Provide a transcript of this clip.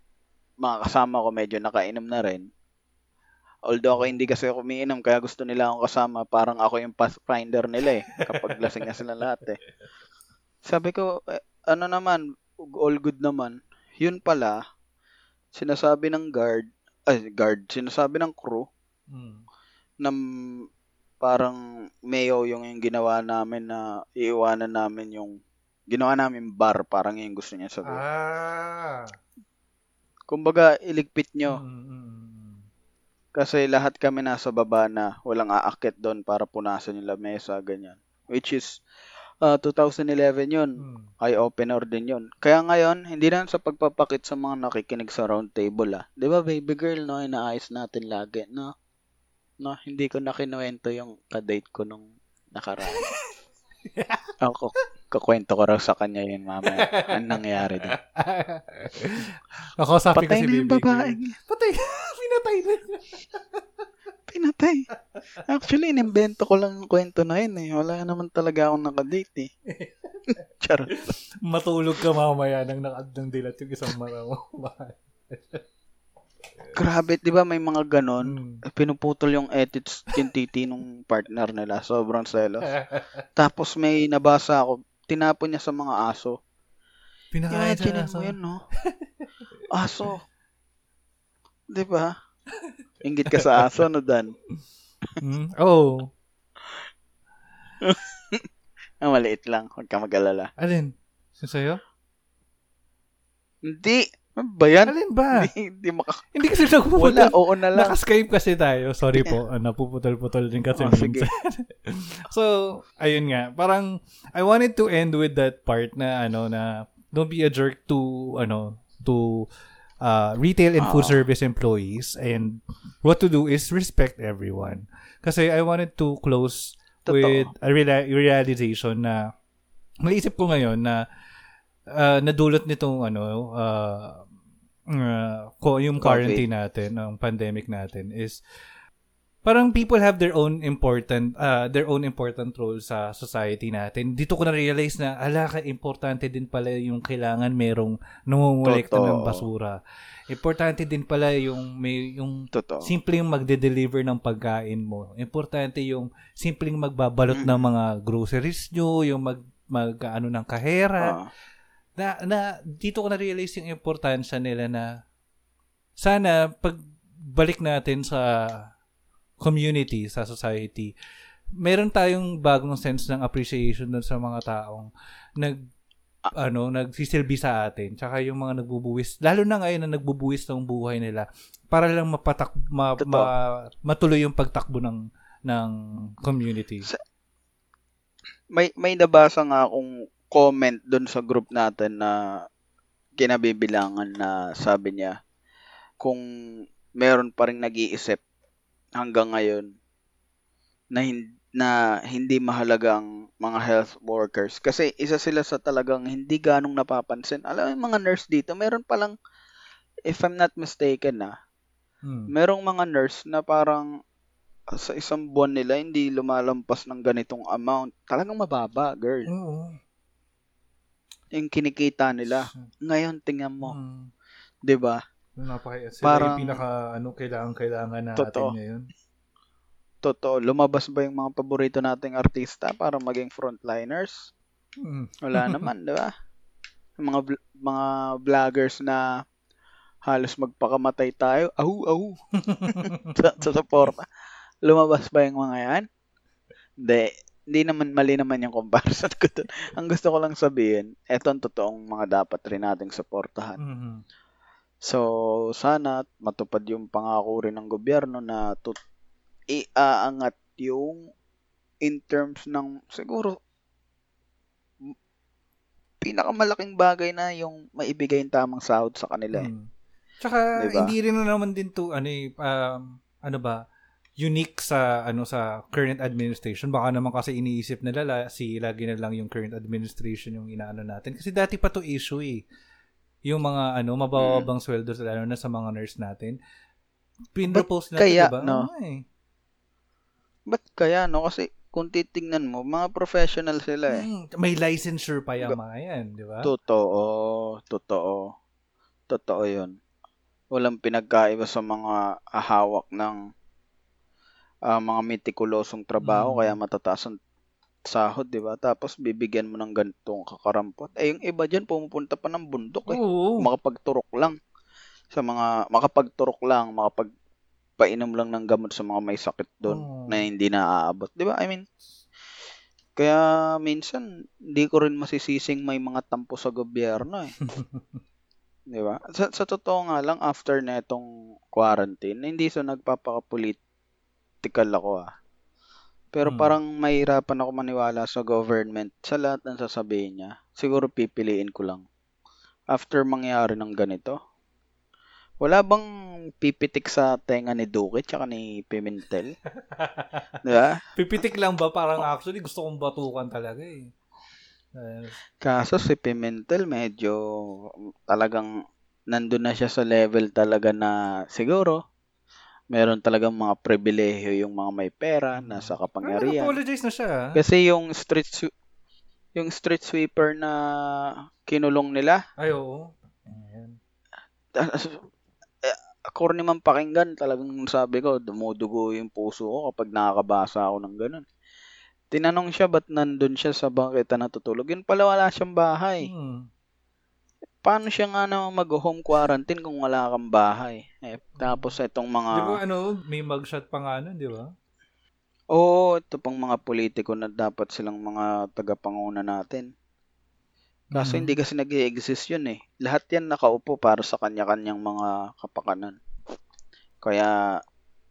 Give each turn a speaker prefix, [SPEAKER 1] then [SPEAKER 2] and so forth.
[SPEAKER 1] mga kasama ko medyo nakainom na rin. Although ako hindi kasi ako umiinom, kaya gusto nila akong kasama. Parang ako yung pathfinder nila eh. Kapag lasing na sila lahat eh. Sabi ko, eh, ano naman, all good naman. Yun pala, sinasabi ng guard, ay guard, sinasabi ng crew,
[SPEAKER 2] mm.
[SPEAKER 1] na parang mayo yung, yung ginawa namin na iiwanan namin yung ginawa namin bar, parang yung gusto niya sabihin.
[SPEAKER 2] Ah.
[SPEAKER 1] Kumbaga, iligpit nyo.
[SPEAKER 2] Mm, mm, mm.
[SPEAKER 1] Kasi lahat kami nasa baba na walang aakit doon para punasan yung lamesa, ganyan. Which is, uh, 2011 yun.
[SPEAKER 2] Mm.
[SPEAKER 1] Eye-opener din yun. Kaya ngayon, hindi na sa pagpapakit sa mga nakikinig sa round table ah. Di ba baby girl, no? Inaayos natin lagi, no? No, hindi ko na kinuwento yung kadate ko nung nakaraan. Ako, kakwento ko raw sa kanya yun mamaya. Anong nangyari doon?
[SPEAKER 2] Nakausapin
[SPEAKER 1] Patay
[SPEAKER 2] kasi
[SPEAKER 1] na yung babae.
[SPEAKER 2] Patay. Pinatay na.
[SPEAKER 1] Pinatay. Actually, inimbento ko lang yung kwento na yun eh. Wala naman talaga akong nakadate eh. Charot.
[SPEAKER 2] Matulog ka mamaya nang nakad ng dilat yung isang mara mo.
[SPEAKER 1] Grabe, di ba may mga ganon?
[SPEAKER 2] Mm.
[SPEAKER 1] Pinuputol yung edits, yung titi nung partner nila. Sobrang selos. Tapos may nabasa ako, tinapon niya sa mga aso.
[SPEAKER 2] Pinakain siya
[SPEAKER 1] Imagine
[SPEAKER 2] na
[SPEAKER 1] mo yun, no? Aso. Di ba? Ingit ka sa aso, no, Dan?
[SPEAKER 2] Mm. Oh.
[SPEAKER 1] Ah, maliit lang. Huwag ka mag-alala.
[SPEAKER 2] Alin? Sin sa'yo?
[SPEAKER 1] Hindi. Ano ba yan?
[SPEAKER 2] Alin ba?
[SPEAKER 1] Hindi, hindi maka...
[SPEAKER 2] Hindi kasi
[SPEAKER 1] Wala,
[SPEAKER 2] nagpuputol.
[SPEAKER 1] oo na lang.
[SPEAKER 2] Naka-Skype kasi tayo. Sorry po. Ah, napuputol-putol din kasi
[SPEAKER 1] Oh,
[SPEAKER 2] minsan. so, ayun nga. Parang, I wanted to end with that part na, ano, na, don't be a jerk to, ano, to uh, retail and food
[SPEAKER 1] Oo.
[SPEAKER 2] service employees. And what to do is respect everyone. Kasi I wanted to close
[SPEAKER 1] Totoo.
[SPEAKER 2] with a reala- realization na, naisip ko ngayon na, uh, nadulot nitong, ano, uh, uh, yung quarantine natin, ng pandemic natin is parang people have their own important uh, their own important role sa society natin. Dito ko na realize na ala ka importante din pala yung kailangan merong nangungulekta ng basura. Importante din pala yung may yung
[SPEAKER 1] Totoo.
[SPEAKER 2] simpleng magde-deliver ng pagkain mo. Importante yung simpleng magbabalot
[SPEAKER 1] Mm.
[SPEAKER 2] ng mga groceries nyo, yung mag mag ano ng kahera
[SPEAKER 1] Ah,
[SPEAKER 2] na, na dito ko na-realize yung importansya nila na sana pagbalik natin sa community, sa society, meron tayong bagong sense ng appreciation dun sa mga taong nag ano, nagsisilbi sa atin. Tsaka yung mga nagbubuwis, lalo na ngayon na nagbubuwis ng buhay nila para lang mapatak ma,
[SPEAKER 1] Totoo.
[SPEAKER 2] ma- matuloy yung pagtakbo ng ng community.
[SPEAKER 1] Sa- May may nabasa nga akong comment doon sa group natin na kinabibilangan na sabi niya kung meron pa ring nag-iisip hanggang ngayon na hindi, na hindi mahalaga ang mga health workers kasi isa sila sa talagang hindi ganong napapansin. Alam mo yung mga nurse dito, meron palang if I'm not mistaken na,
[SPEAKER 2] Hmm.
[SPEAKER 1] merong mga nurse na parang sa isang buwan nila hindi lumalampas ng ganitong amount. Talagang mababa, girl.
[SPEAKER 2] Oo.
[SPEAKER 1] Yung kinikita nila. Ngayon, tingnan mo.
[SPEAKER 2] Hmm.
[SPEAKER 1] 'di ba?
[SPEAKER 2] Napaka, sila
[SPEAKER 1] Parang-
[SPEAKER 2] yung pinaka, ano, kailangan, kailangan natin
[SPEAKER 1] Totoo.
[SPEAKER 2] ngayon.
[SPEAKER 1] Totoo. Lumabas ba yung mga paborito nating artista para maging frontliners?
[SPEAKER 2] Hmm.
[SPEAKER 1] Wala naman, 'di ba? Yung mga vl- mga vloggers na halos magpakamatay tayo. Ahu, ahu. sa, sa suporta. Lumabas ba yung mga yan? Hindi. Hindi naman mali naman yung comparison ko dun. Ang gusto ko lang sabihin, eto ang totoong mga dapat rin nating suportahan.
[SPEAKER 2] Mhm.
[SPEAKER 1] So, sana matupad yung pangako rin ng gobyerno na tut iaangat yung in terms ng siguro pinakamalaking bagay na yung maibigay yung tamang sahod sa kanila. eh.
[SPEAKER 2] Hmm. Tsaka
[SPEAKER 1] Diba?
[SPEAKER 2] hindi rin naman din to ano eh, um, ano ba unique sa ano sa current administration baka naman kasi iniisip nila la, si lagi na lang yung current administration yung inaano natin kasi dati pa to issue eh yung mga ano mabababang
[SPEAKER 1] Mm.
[SPEAKER 2] sweldo lalo na sa mga nurse natin pinropose na
[SPEAKER 1] kaya,
[SPEAKER 2] diba?
[SPEAKER 1] no?
[SPEAKER 2] Eh.
[SPEAKER 1] Ba't kaya, no? Kasi kung titingnan mo, mga professional sila eh.
[SPEAKER 2] Hmm, may licensure pa yung mga yan di ba
[SPEAKER 1] Totoo, totoo. Totoo yun. Walang pinagkaiba sa mga ahawak ng ah, mga metikulosong trabaho
[SPEAKER 2] Mm.
[SPEAKER 1] kaya matataas ang sahod, di ba? Tapos bibigyan mo ng ganitong kakarampot. Eh, yung iba dyan pumupunta pa ng bundok eh.
[SPEAKER 2] oo
[SPEAKER 1] Makapagturok lang. Sa mga, makapagturok lang, makapagpainom lang ng gamot sa mga may sakit doon
[SPEAKER 2] Oo.
[SPEAKER 1] na hindi na-aabot. Di ba? I mean, kaya minsan, hindi ko rin masisising may mga tampo sa gobyerno eh. Di ba? Sa, sa totoo nga lang, after na itong quarantine, hindi so nagpapakapolitical ako ah. Pero
[SPEAKER 2] Hmm.
[SPEAKER 1] parang mahirapan ako maniwala sa government sa lahat ng sasabihin niya. Siguro pipiliin ko lang. After mangyari ng ganito, wala bang pipitik sa tenga ni Duque tsaka ni Pimentel? Di ba?
[SPEAKER 2] pipitik lang ba parang actually gusto kong batukan talaga eh
[SPEAKER 1] Kaso si Pimentel medyo talagang nandun na siya sa level talaga na siguro meron talagang mga pribilehiyo yung mga may pera, nasa
[SPEAKER 2] ah,
[SPEAKER 1] kapangyarihan.
[SPEAKER 2] apologize na siya ah.
[SPEAKER 1] Kasi yung street swe- yung street sweeper na kinulong nila,
[SPEAKER 2] ay oo Ayan.
[SPEAKER 1] eh, corny man pakinggan, talagang sabi ko, dumudugo yung puso ko kapag nakakabasa ako ng ganun. Tinanong siya ba't nandun siya sa bangketa natutulog. Yun pala wala siyang bahay.
[SPEAKER 2] Hmm.
[SPEAKER 1] Paano siya nga naman mag-home quarantine kung wala kang bahay? Eh, tapos itong mga...
[SPEAKER 2] Di ba ano, may mugshot pa nga nun, di ba?
[SPEAKER 1] Oo, ito pang mga politiko na dapat silang mga tagapanguna natin. Kaso
[SPEAKER 2] Mhm.
[SPEAKER 1] hindi kasi nag exist yun eh. Lahat yan nakaupo para sa kanya-kanyang mga kapakanan. Kaya